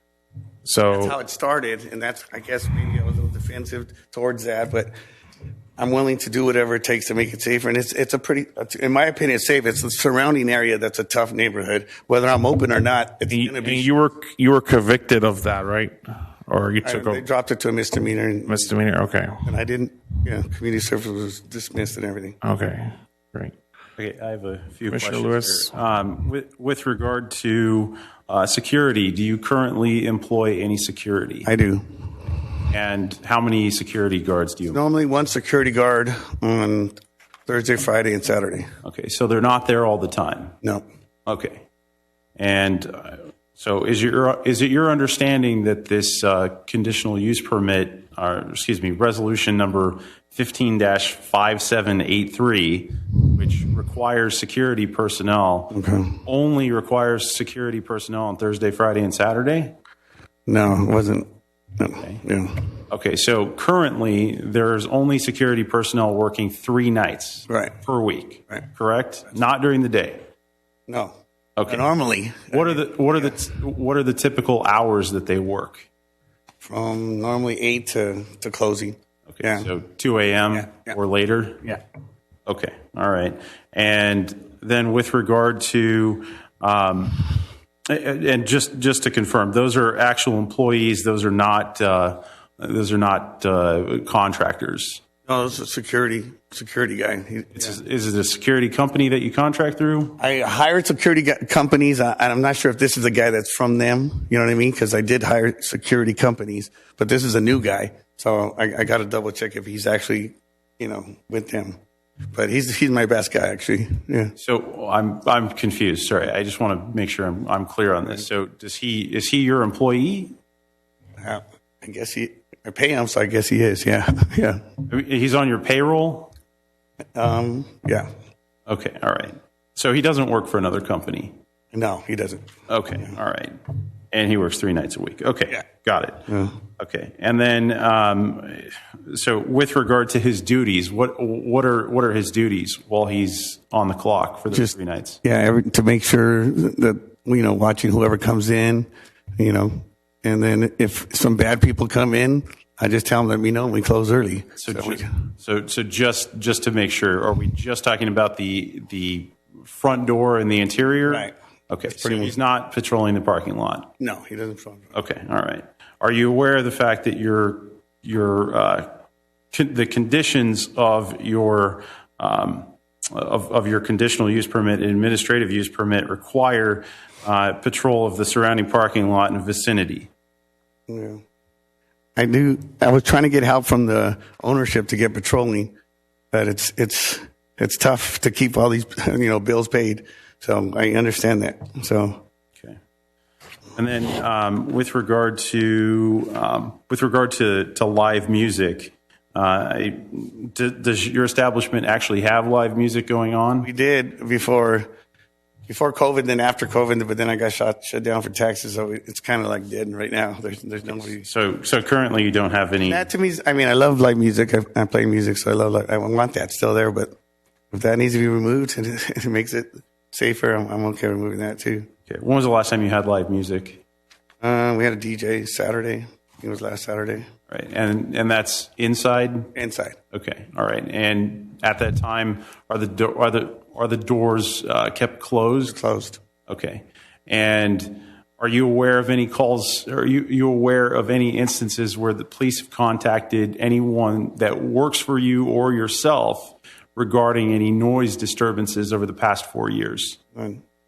That's how So it started, and that's I guess maybe I was a little defensive towards that, but I'm willing to do whatever it takes to make it safer. And it's it's a pretty, in my opinion, it's safe. It's the surrounding area that's a tough neighborhood. Whether I'm open or not, it's and going to and be. you were you were convicted of that, right? Or you I- took they a dropped it to a misdemeanor, and, misdemeanor? Okay, and I didn't. Yeah, community service was dismissed and everything. okay, great. Okay, I have a few Commissioner Lewis. questions. here. Um, with, with regard to uh, security, do you currently employ any security? I do. and how many security guards do you? Normally, one security guard on Thursday, Friday, and Saturday. Okay, so they're not there all the time. No, Okay, and uh, so is your is it your understanding that this uh, conditional use permit, or excuse me, resolution number fifteen five seven eight three, which requires security personnel, only requires security personnel on Thursday, Friday, and Saturday? no, it wasn't. No, yeah, Okay, so currently there's only security personnel working three nights Right. per week, Right. correct? Not during the day. no. Okay. Normally, What are the what are the what are the typical hours that they work? from normally eight to, to closing. Okay, Yeah. so 2 a.m. Yeah, yeah. or later. Yeah. Okay, all right. And then with regard to, um, and and just just to confirm, those are actual employees. Those are not uh, those are not uh, contractors. No, it's a security security guy. He, Is, is it a security company that you contract through? I hired security gu- companies, I- and I'm not sure if this is a guy that's from them. You know what I mean? Because I did hire security companies, but this is a new guy, so I, I got to double check if he's actually, you know, with them. But he's he's my best guy actually. Yeah. So I'm I'm confused. Sorry, I just want to make sure I'm I'm clear on this. Mm-hmm. So does he is he your employee? Uh, I guess he. I pay him, so I guess he is. Yeah. Yeah. I mean, He's on your payroll. Um. Yeah. Okay, all right. So he doesn't work for another company. No, he doesn't. Okay, all right. And he works three nights a week. Okay, Yeah. got it. Okay, and then um, so with regard to his duties, what what are what are his duties while he's on the clock for those Just- three nights? Yeah, every, to make sure that you know watching whoever comes in, you know, and then if some bad people come in, I just tell them let me know and we close early. So, So we- ju- so, so just just to make sure, are we just talking about the the front door and the interior? Right. Okay. So pretty much- he's not patrolling the parking lot. no, he doesn't. phone. Okay. All right. Are you aware of the fact that your your uh, con- the conditions of your um, of, of your conditional use permit and administrative use permit require uh, patrol of the surrounding parking lot and vicinity? Yeah. I knew I was trying to get help from the ownership to get patrolling, but it's it's it's tough to keep all these you know bills paid. So I understand that. So Okay. And then um, with regard to um, with regard to, to live music, uh, I- d- does your establishment actually have live music going on? we did before before COVID, then after COVID, but then I got shot shut down for taxes. So it's kind of like dead right now. There's there's nobody. So so currently you don't have any. That to me, is- I mean, I love live music. I, I play music, so I love. Live, I want that still there, but if that needs to be removed and it, makes it safer, I'm, I'm okay removing that too. Okay. When was the last time you had live music? Uh, we had a DJ Saturday. It was last Saturday All Right. And and that's inside. inside. Okay. All right. And at that time, are the do- are the are the doors uh, kept closed? Closed. Okay. And are you aware of any calls? Are you, you aware of any instances where the police have contacted anyone that works for you or yourself regarding any noise disturbances over the past four years? And